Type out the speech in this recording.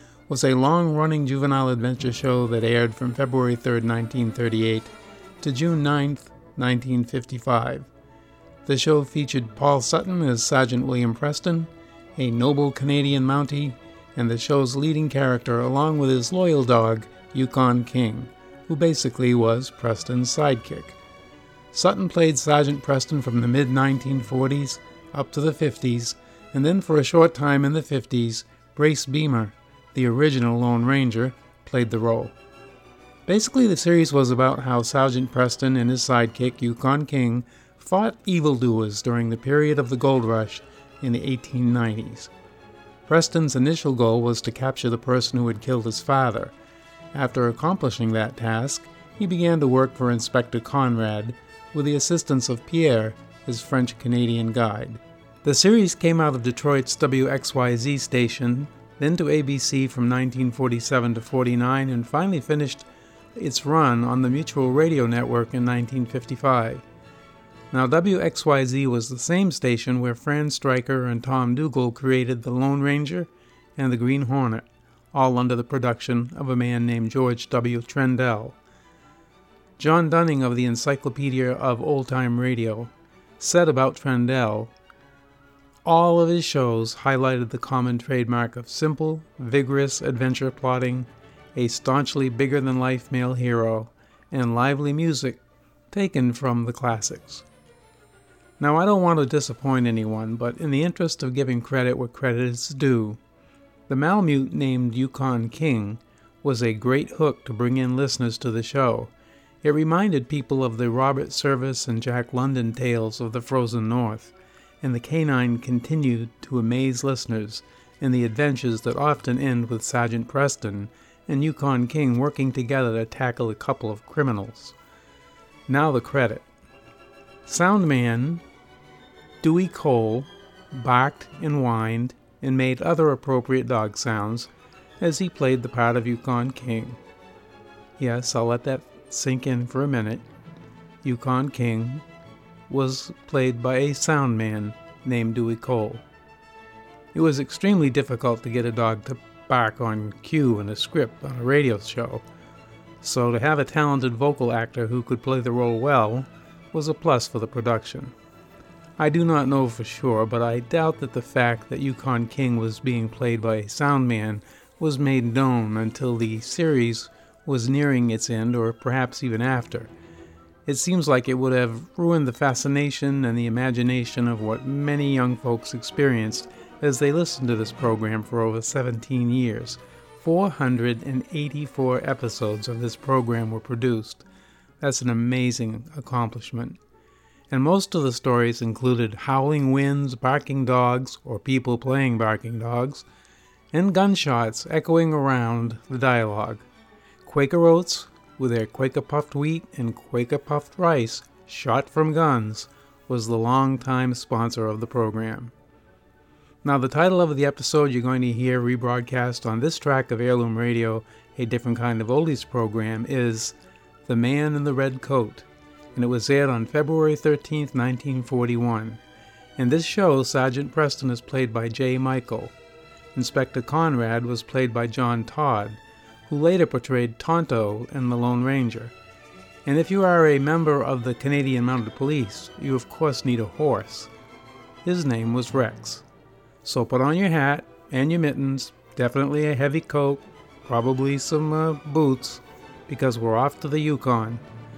was a long running juvenile adventure show that aired from February 3, 1938 to June 9, 1955. The show featured Paul Sutton as Sergeant William Preston, a noble Canadian Mountie, and the show's leading character along with his loyal dog, Yukon King, who basically was Preston's sidekick. Sutton played Sergeant Preston from the mid 1940s up to the 50s, and then for a short time in the 50s, Grace Beamer, the original Lone Ranger, played the role. Basically, the series was about how Sergeant Preston and his sidekick, Yukon King, fought evildoers during the period of the gold rush in the 1890s. Preston's initial goal was to capture the person who had killed his father. After accomplishing that task, he began to work for Inspector Conrad with the assistance of Pierre, his French Canadian guide. The series came out of Detroit's WXYZ station, then to ABC from 1947 to 49, and finally finished its run on the Mutual Radio Network in 1955. Now, WXYZ was the same station where Fran Stryker and Tom Dougal created The Lone Ranger and The Green Hornet, all under the production of a man named George W. Trendell. John Dunning of the Encyclopedia of Old Time Radio said about Trendell All of his shows highlighted the common trademark of simple, vigorous adventure plotting, a staunchly bigger than life male hero, and lively music taken from the classics. Now, I don't want to disappoint anyone, but in the interest of giving credit where credit is due, the Malamute named Yukon King was a great hook to bring in listeners to the show. It reminded people of the Robert Service and Jack London tales of the frozen north, and the canine continued to amaze listeners in the adventures that often end with Sergeant Preston and Yukon King working together to tackle a couple of criminals. Now the credit. Soundman, Dewey Cole, barked and whined and made other appropriate dog sounds as he played the part of Yukon King. Yes, I'll let that sink in for a minute. Yukon King was played by a soundman named Dewey Cole. It was extremely difficult to get a dog to bark on cue in a script on a radio show, so to have a talented vocal actor who could play the role well was a plus for the production. I do not know for sure, but I doubt that the fact that Yukon King was being played by a soundman was made known until the series was nearing its end, or perhaps even after. It seems like it would have ruined the fascination and the imagination of what many young folks experienced as they listened to this program for over 17 years. 484 episodes of this program were produced. That's an amazing accomplishment. And most of the stories included howling winds, barking dogs, or people playing barking dogs, and gunshots echoing around the dialogue. Quaker Oats, with their Quaker puffed wheat and Quaker puffed rice shot from guns, was the longtime sponsor of the program. Now, the title of the episode you're going to hear rebroadcast on this track of Heirloom Radio, a different kind of oldies program, is The Man in the Red Coat, and it was aired on February 13, 1941. In this show, Sergeant Preston is played by J. Michael. Inspector Conrad was played by John Todd, who later portrayed Tonto in The Lone Ranger. And if you are a member of the Canadian Mounted Police, you of course need a horse. His name was Rex. So put on your hat and your mittens, definitely a heavy coat, probably some uh, boots, because we're off to the Yukon.